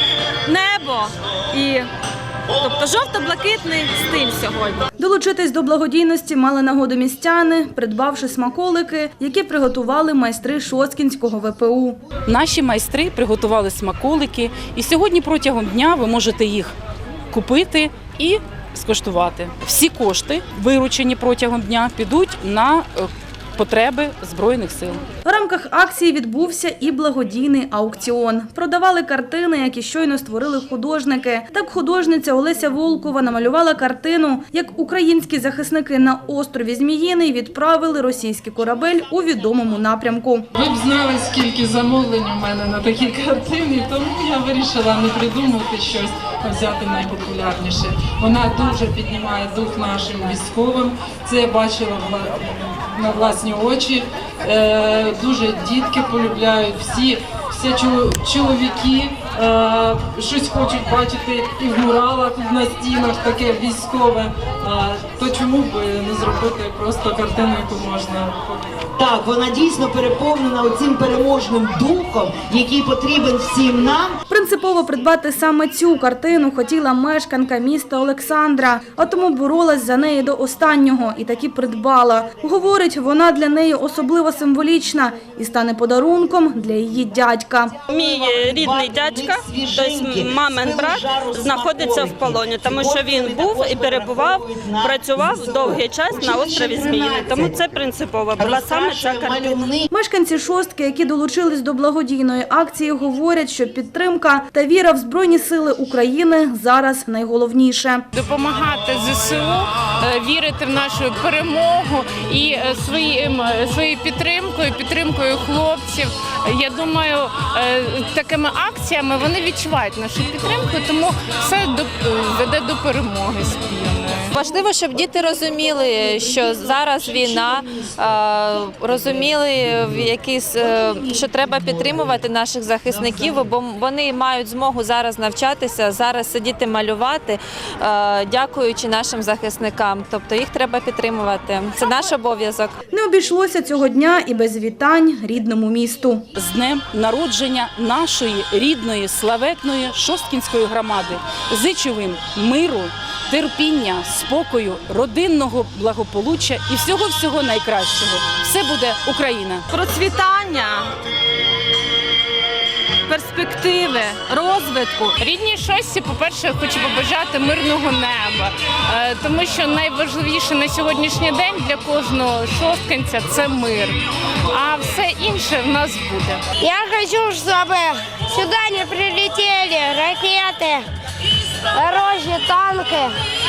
небо і тобто жовто-блакитний стиль сьогодні. Долучитись до благодійності мали нагоду містяни, придбавши смаколики, які приготували майстри Шосткінського ВПУ. Наші майстри приготували смаколики, і сьогодні протягом дня ви можете їх купити і скуштувати. Всі кошти, виручені протягом дня, підуть на е, потреби збройних сил. Рамках акції відбувся і благодійний аукціон. Продавали картини, які щойно створили художники. Так художниця Олеся Волкова намалювала картину, як українські захисники на острові Зміїний відправили російський корабель у відомому напрямку. Ви б знали, скільки замовлень у мене на такі картини, тому я вирішила не придумати щось, а взяти найпопулярніше. Вона дуже піднімає дух нашим військовим. Це я бачила на власні очі. Е, дуже дітки полюбляють всі. Всі чоло- чоловіки е, щось хочуть бачити і в муралах, і на стінах таке військове. Е, то чому б не зробити просто картину, яку можна Так, вона дійсно переповнена оцим переможним духом, який потрібен всім нам. Принципово придбати саме цю картину хотіла мешканка міста Олександра, а тому боролась за неї до останнього і таки придбала. Говорить, вона для неї особливо символічна і стане подарунком для її дядька. Мій рідний дядька, тобто мамин брат, знаходиться в полоні, тому що він був і перебував, працював довгий час на острові Зміїни. Тому це принципово була саме ця картина. Мешканці шостки, які долучились до благодійної акції, говорять, що підтримка та віра в збройні сили України зараз найголовніше. допомагати ЗСУ, е, вірити в нашу перемогу і е, своїм е, своєю підтримкою, підтримкою хлопців. Я думаю, е, такими акціями вони відчувають нашу підтримку, тому все е, веде до перемоги спільної. Важливо, щоб діти розуміли, що зараз війна, розуміли, в якийсь, е, що треба підтримувати наших захисників, бо вони мають змогу зараз навчатися, зараз сидіти малювати, е, дякуючи нашим захисникам. Тобто їх треба підтримувати. Це наш обов'язок. Не обійшлося цього дня і без вітань рідному місту. З днем народження нашої рідної славетної шосткінської громади. Зичу їм миру, терпіння, спокою, родинного благополуччя і всього всього найкращого. Все буде Україна. Процвітання, перспективи, розвитку. Рідній шості, по-перше, хочу побажати мирного неба, е, тому що найважливіше на сьогоднішній день для кожного шостканця це мир. А все інше в нас буде. Я хочу, чтобы сюда не прилетели ракеты, Рожі танки.